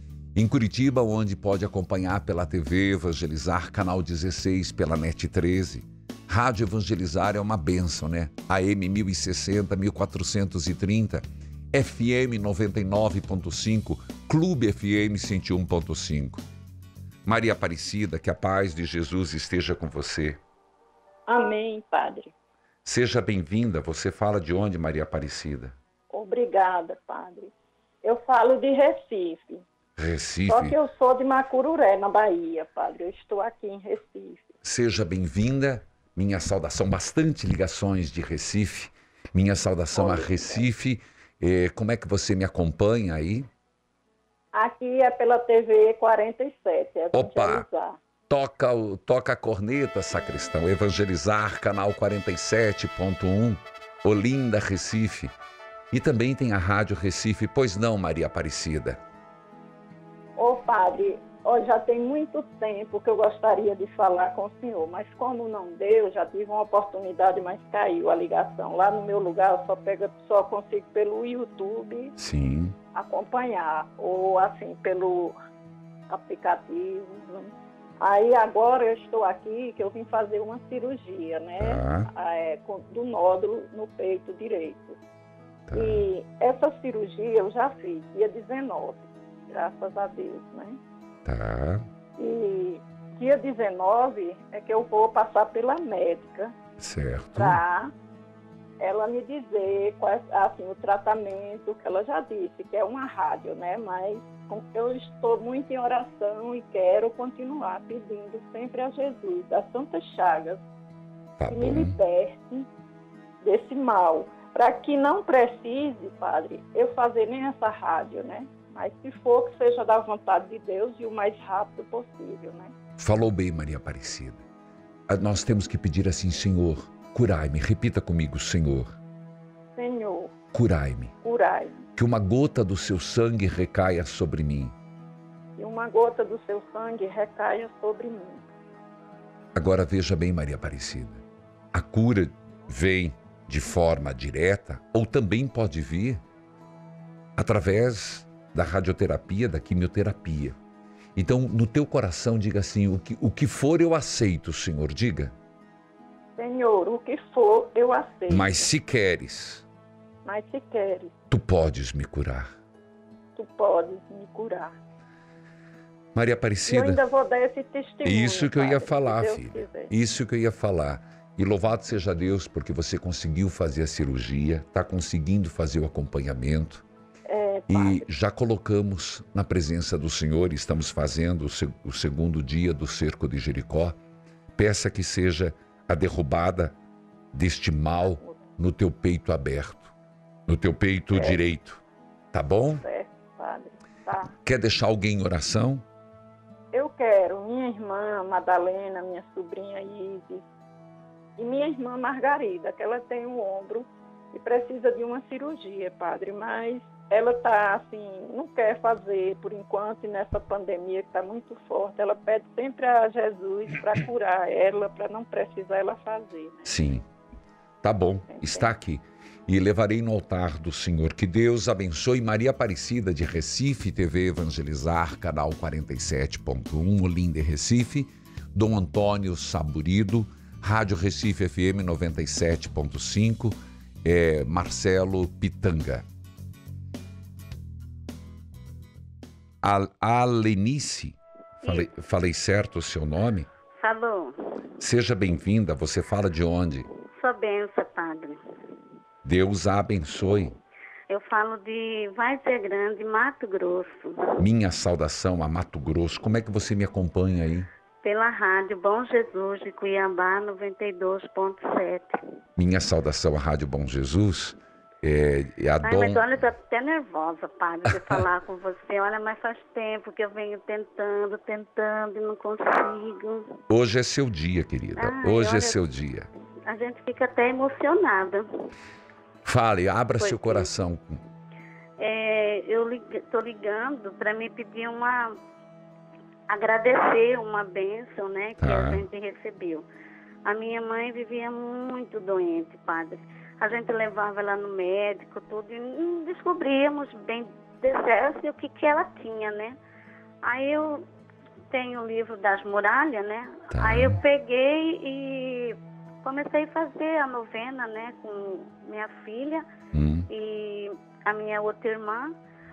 Em Curitiba, onde pode acompanhar pela TV Evangelizar, canal 16, pela NET 13. Rádio Evangelizar é uma benção, né? AM 1060, 1430, FM 99.5, Clube FM 101.5. Maria Aparecida, que a paz de Jesus esteja com você. Amém, Padre. Seja bem-vinda. Você fala de onde, Maria Aparecida? Obrigada, Padre. Eu falo de Recife. Recife. Só que eu sou de Macururé, na Bahia, Padre. Eu estou aqui em Recife. Seja bem-vinda. Minha saudação, bastante ligações de Recife. Minha saudação a Recife. Eh, como é que você me acompanha aí? Aqui é pela TV 47, é Opa! Toca, toca a corneta, sacristão. Evangelizar, canal 47.1, Olinda, Recife. E também tem a Rádio Recife. Pois não, Maria Aparecida? Padre, ó, já tem muito tempo que eu gostaria de falar com o senhor, mas como não deu, já tive uma oportunidade, mas caiu a ligação. Lá no meu lugar, eu só, pego, só consigo pelo YouTube Sim. acompanhar, ou assim, pelo aplicativo. Aí agora eu estou aqui, que eu vim fazer uma cirurgia, né? Tá. É, com- do nódulo no peito direito. Tá. E essa cirurgia eu já fiz, dia 19, graças a Deus, né? Tá. E dia 19 é que eu vou passar pela médica Certo. para ela me dizer qual, assim, o tratamento que ela já disse, que é uma rádio, né? Mas eu estou muito em oração e quero continuar pedindo sempre a Jesus, das Santas Chagas, Tá que me bom. liberte desse mal, para que não precise, Padre, eu fazer nem essa rádio, né? Mas se for, que seja da vontade de Deus e o mais rápido possível, né? Falou bem, Maria Aparecida. Ah, Nós temos que pedir assim, Senhor, curai-me. Repita comigo, Senhor, Senhor, curai-me. curai Que uma gota do seu sangue recaia sobre mim. e uma gota do seu sangue recaia sobre mim. Agora veja bem, Maria Aparecida. A cura vem de forma direta ou também pode vir através da radioterapia, da quimioterapia. Então, no teu coração, diga assim: o que, o que for eu aceito, Senhor, diga. Senhor, o que for, eu aceito. Mas se queres, Mas se queres, tu podes me curar. tu podes me curar. Maria E eu Aparecida, ainda vou dar esse testemunho. Isso que eu ia falar, filha. quiser. Isso que eu ia falar. E louvado seja Deus porque você conseguiu fazer a cirurgia, está conseguindo fazer o acompanhamento É, e já colocamos na presença do Senhor, e estamos fazendo o, se- o segundo dia do cerco de Jericó. Peça que seja a derrubada deste mal no teu peito aberto, no teu peito É. direito. Tá bom? certo, Padre. Tá. Quer deixar alguém em oração? Eu quero minha irmã Madalena, minha sobrinha Isis e minha irmã Margarida, que ela tem um ombro e precisa de uma cirurgia, padre, mas ela tá assim, não quer fazer por enquanto e nessa pandemia que está muito forte. Ela pede sempre a Jesus para curar ela, para não precisar ela fazer. né? Sim. Tá bom, está aqui. E levarei no altar do Senhor. Que Deus abençoe Maria Aparecida de Recife, TV Evangelizar, canal 47.1, Olinda e Recife. Dom Antônio Saburido, Rádio Recife FM 97.5, é, Marcelo Pitanga. Alenice, falei, falei certo o seu nome? Falou. Seja bem-vinda, você fala de onde? Sua benção, padre. Deus a abençoe. Eu falo de Ser Grande, Mato Grosso. Minha saudação a Mato Grosso. Como é que você me acompanha aí? Pela rádio Bom Jesus de Cuiabá 92.7. Minha saudação à Rádio Bom Jesus. É, é a Ai, Dom... mas olha, eu tô até nervosa, padre, de falar com você. Olha, mas faz tempo que eu venho tentando, tentando e não consigo. Hoje é seu dia, querida. Ai, Hoje é olha- seu dia. A gente fica até emocionada. Fale, abra Pois seu é. coração. É, eu estou ligando para me pedir uma. agradecer uma bênção né, que Tá. a gente recebeu. A minha mãe vivia muito doente, padre. A gente levava ela no médico, tudo, e não descobríamos bem o que, que ela tinha, né? Aí eu tenho o livro das muralhas, né? Tá. Aí eu peguei e comecei a fazer a novena, né, com minha filha Hum, e a minha outra irmã.